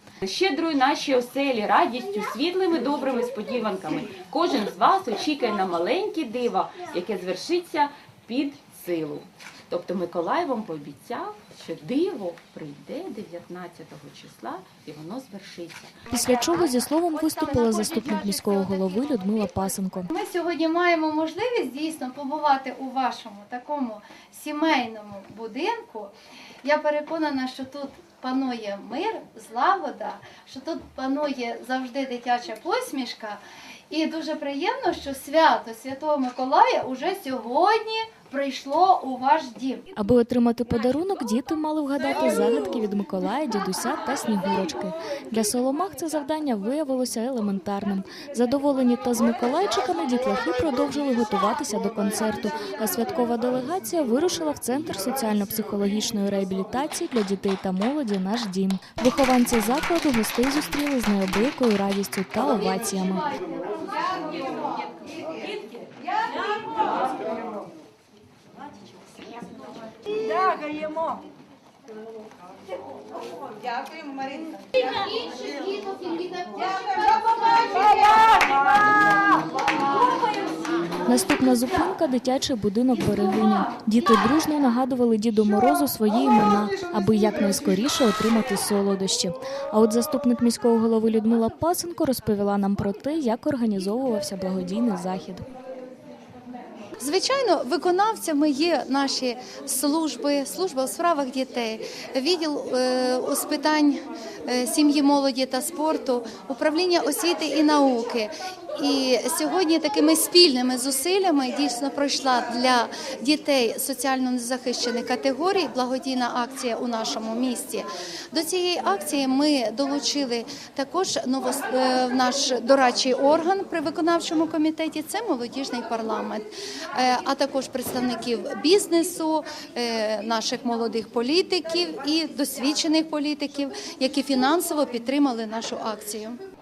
Щедруй наші оселі радістю, світлими добрими сподіванками. Кожен з вас очікує на маленьке диво, яке звершиться під силу. Тобто Миколай вам пообіцяв, що диво прийде 19 числа і воно звершиться. Після чого зі словом виступила заступник міського голови Людмила Пасенко. Ми сьогодні маємо можливість дійсно побувати у вашому такому сімейному будинку. Я переконана, що тут панує мир, злагода, що тут панує завжди дитяча посмішка. І дуже приємно, що свято Святого Миколая уже сьогодні прийшло у ваш дім. Аби отримати подарунок, діти мали вгадати загадки від Миколая, дідуся та Снігурочки. Для Соломах це завдання виявилося елементарним. Задоволені та з Миколайчиками дітлахи продовжили готуватися до концерту, а святкова делегація вирушила в центр соціально-психологічної реабілітації для дітей та молоді «Наш дім». Вихованці закладу гостей зустріли з неабиякою радістю та оваціями. Дякуємо. Дякуємо, Маринка. Наступна зупинка дитячий будинок Берегиня. Діти дружно нагадували Діду Морозу свої імена, аби якнайскоріше отримати солодощі. А от заступник міського голови Людмила Пасенко розповіла нам про те, як організовувався благодійний захід. Звичайно, виконавцями є наші служби, служба у справах дітей, відділ е, з питань е, сім'ї, молоді та спорту, управління освіти і науки. І сьогодні такими спільними зусиллями дійсно пройшла для дітей соціально незахищених категорій благодійна акція у нашому місті. До цієї акції ми долучили також новос- е, наш дорадчий орган при виконавчому комітеті. Це молодіжний парламент, Е, а також представників бізнесу, е, наших молодих політиків і досвідчених політиків, які фінансово підтримали нашу акцію.